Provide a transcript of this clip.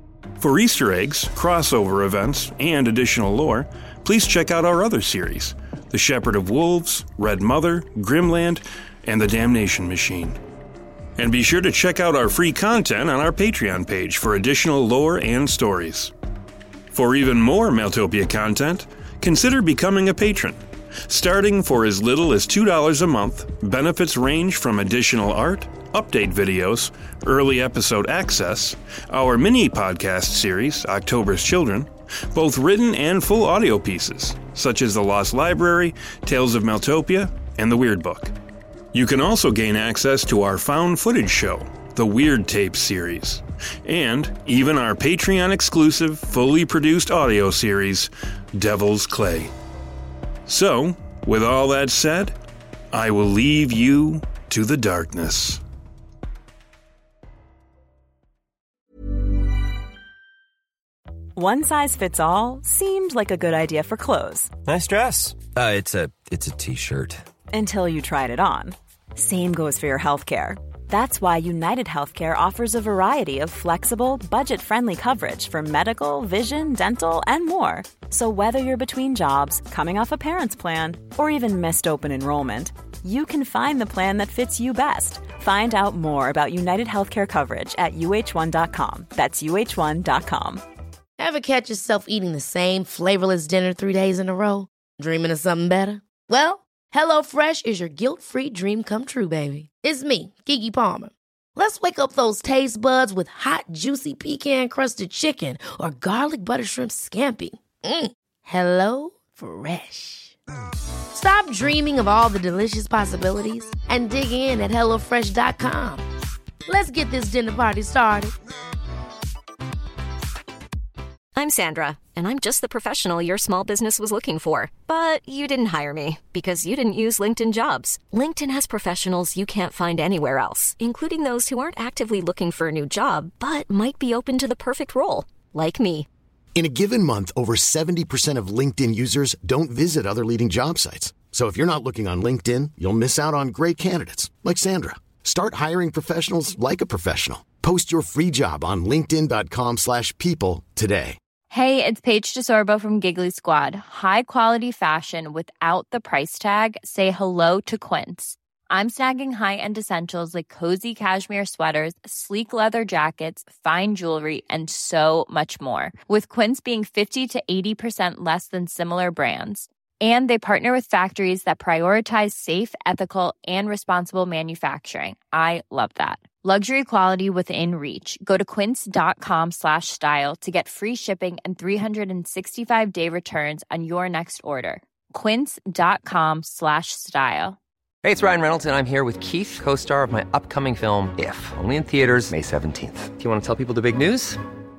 For Easter eggs, crossover events, and additional lore, please check out our other series The Shepherd of Wolves, Red Mother, Grimland, and The Damnation Machine. And be sure to check out our free content on our Patreon page for additional lore and stories. For even more Maeltopia content, consider becoming a patron. Starting for as little as $2 a month, benefits range from additional art, update videos, early episode access, our mini podcast series, October's Children, both written and full audio pieces, such as The Lost Library, Tales of Maeltopia, and The Weird Book. You can also gain access to our found footage show, the Weird Tape series, and even our Patreon exclusive, fully produced audio series, Devil's Clay. So, with all that said, I will leave you to the darkness. One size fits all seemed like a good idea for clothes Nice dress. Uh, it's a it's a t-shirt. Until you tried it on. Same goes for your healthcare. That's why United Healthcare offers a variety of flexible, budget friendly coverage for medical, vision, dental, and more. So, whether you're between jobs, coming off a parent's plan, or even missed open enrollment, you can find the plan that fits you best. Find out more about United Healthcare coverage at uh1.com. That's uh1.com. Ever catch yourself eating the same flavorless dinner three days in a row? Dreaming of something better? Well, HelloFresh is your guilt-free dream come true, baby. It's me, Keke Palmer. Let's wake up those taste buds with hot, juicy pecan-crusted chicken or garlic butter shrimp scampi. Mm. Hello Fresh. Stop dreaming of all the delicious possibilities and dig in at HelloFresh.com. Let's get this dinner party started. I'm Sandra, and I'm just the professional your small business was looking for. But you didn't hire me because you didn't use LinkedIn jobs. LinkedIn has professionals you can't find anywhere else, including those who aren't actively looking for a new job but might be open to the perfect role, like me. In a given month, over 70% of LinkedIn users don't visit other leading job sites. So if you're not looking on LinkedIn, you'll miss out on great candidates like Sandra. Start hiring professionals like a professional. Post your free job on linkedin.com/people today. Hey, it's Paige DeSorbo from Giggly Squad. High quality fashion without the price tag. Say hello to Quince. I'm snagging high-end essentials like cozy cashmere sweaters, sleek leather jackets, fine jewelry, and so much more. With Quince being 50 to 80% less than similar brands. And they partner with factories that prioritize safe, ethical, and responsible manufacturing. I love that. Luxury quality within reach. Go to quince.com slash style to get free shipping and 365 day returns on your next order. Quince.com slash style. Hey, it's Ryan Reynolds, and I'm here with Keith, co star of my upcoming film, If, only in theaters, May 17th. Do you want to tell people the big news?